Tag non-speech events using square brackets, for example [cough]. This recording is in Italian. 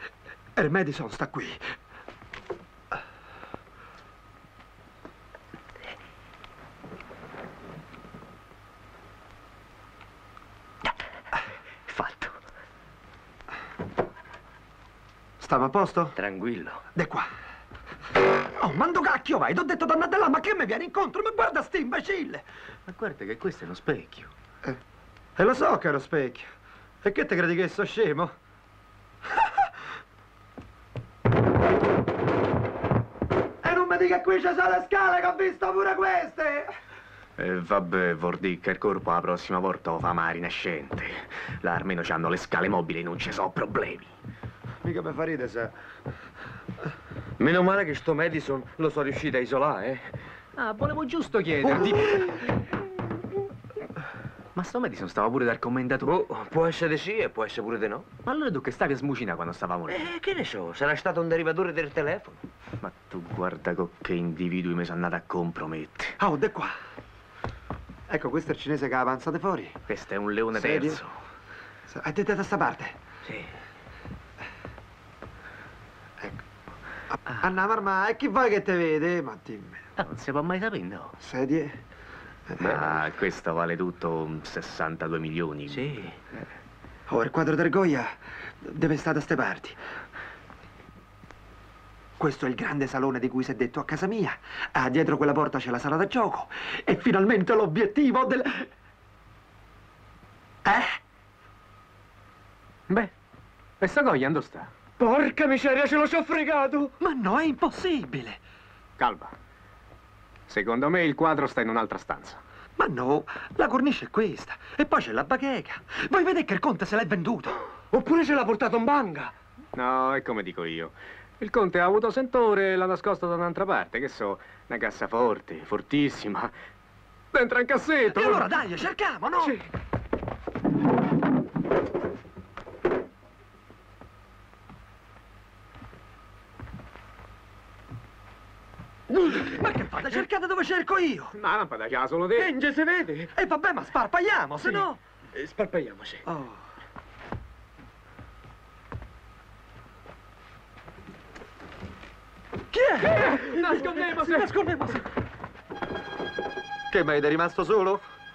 E il Madison sta qui. Stiamo a posto? Tranquillo. De qua. Oh, mando cacchio vai, t'ho detto tornate là, ma che mi viene incontro? Ma guarda sti imbecille! Ma guarda che questo è uno specchio. Eh, e lo so che è lo specchio. E che te credi che sto scemo? [laughs] e non mi dica che qui ci sono le scale che ho visto pure queste! Eh, vabbè, Vordic, il corpo la prossima volta lo fa ma rinascente. Là almeno c'hanno le scale mobili, non ci sono problemi. Mica mi fa ridere se... Meno male che sto Madison lo sono riuscito a isolare, eh. Ah, volevo giusto chiederti. Ma sto Madison stava pure dal commendatore. Oh, può essere sì e può essere pure di no. Ma allora tu che stavi a smucina quando stavamo lì? Eh, che ne so, sarà stato un derivatore del telefono. Ma tu guarda con che individui mi sono andato a compromettere. Oh, de qua. Ecco, questo è il cinese che ha avanzato fuori. Questo è un leone Serio? terzo. E te da sta parte? Sì. Andiamo ormai, e chi vuoi che te vede? Ma dimmi. Ah, non si può mai sapere, no? Sedie? Ma questo vale tutto mm, 62 milioni. Sì. Oh, il quadro del Goya deve stare da ste parti. Questo è il grande salone di cui si è detto a casa mia. Ah, dietro quella porta c'è la sala da gioco. E finalmente l'obiettivo del... Eh? Beh, e sta Goya dove sta? Porca miseria, ce lo so fregato! Ma no, è impossibile! Calma. Secondo me il quadro sta in un'altra stanza. Ma no, la cornice è questa. E poi c'è la bacheca. Vuoi vedere che il conte se l'è venduto? Oppure ce l'ha portato in banca? No, è come dico io. Il conte ha avuto sentore e l'ha nascosto da un'altra parte. Che so, una cassaforte, fortissima. Dentro un cassetto. E allora dai, cerchiamo, no? Sì. Ma che fate? Cercate dove cerco io! Ma lampada c'ha solo te. E non si vede. E vabbè, ma sparpagliamo, se no... Eh, Sparpagliamoci. Oh. Chi è? Nascondemosi! Nascondemosi! Che, ma ed è rimasto solo?